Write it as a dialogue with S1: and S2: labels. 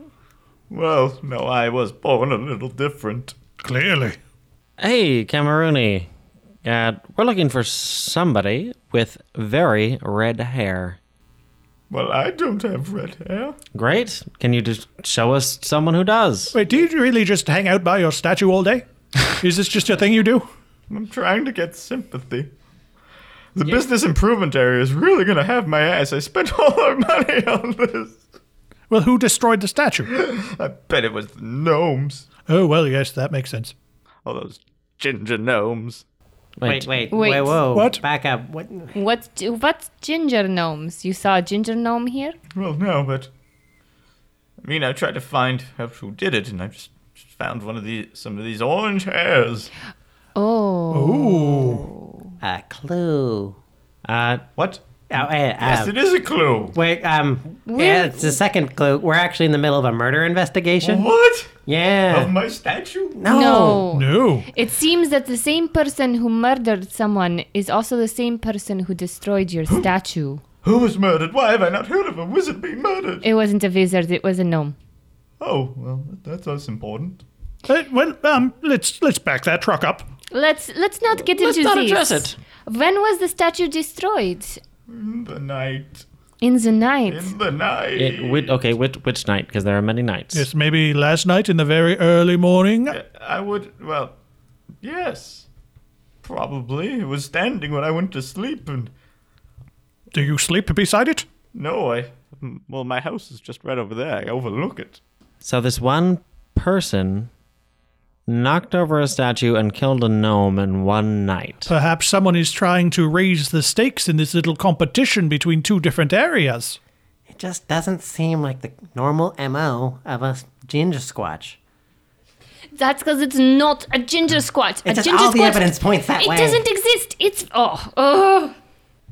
S1: Well, no, I was born a little different.
S2: Clearly.
S3: Hey, Camerooni. Uh, we're looking for somebody with very red hair.
S1: Well, I don't have red hair.
S3: Great. Can you just show us someone who does?
S2: Wait, do you really just hang out by your statue all day? Is this just a thing you do?
S1: I'm trying to get sympathy. The business improvement area is really gonna have my ass. I spent all our money on this.
S2: Well, who destroyed the statue?
S1: I bet it was the gnomes.
S2: Oh, well, yes, that makes sense.
S1: All those ginger gnomes.
S4: wait, wait, wait,
S5: Wait.
S4: whoa,
S2: What?
S4: back up. What?
S5: What? What's ginger gnomes? You saw a ginger gnome here?
S1: Well, no, but I mean, I tried to find out who did it, and I just just found one of these, some of these orange hairs.
S5: Oh.
S4: A clue.
S3: Uh,
S1: What?
S4: Oh, eh,
S1: Yes,
S4: um,
S1: it is a clue.
S4: Wait, um, yeah, it's the second clue. We're actually in the middle of a murder investigation.
S1: What? Of
S4: Yeah.
S1: my statue?
S4: No.
S5: No.
S2: No.
S5: It seems that the same person who murdered someone is also the same person who destroyed your statue.
S1: Who was murdered? Why have I not heard of a wizard being murdered?
S5: It wasn't a wizard, it was a gnome.
S1: Oh, well, that's also important.
S2: Uh, well, um, let's let's back that truck up.
S5: Let's let's not get
S3: let's
S5: into
S3: not
S5: this.
S3: address it.
S5: When was the statue destroyed?
S1: In the night.
S5: In the night.
S1: In the night.
S3: It, whi- okay, which, which night? Because there are many nights.
S2: Yes, maybe last night in the very early morning.
S1: I would, well, yes. Probably. It was standing when I went to sleep, and
S2: Do you sleep beside it?
S1: no, I. Well, my house is just right over there. I overlook it.
S3: So this one person knocked over a statue and killed a gnome in one night.
S2: Perhaps someone is trying to raise the stakes in this little competition between two different areas.
S4: It just doesn't seem like the normal MO of a ginger squatch.
S5: That's because it's not a ginger squat.
S4: It's
S5: a
S4: just
S5: ginger
S4: all the
S5: squat-
S4: evidence points that
S5: it
S4: way.
S5: doesn't exist. It's oh oh.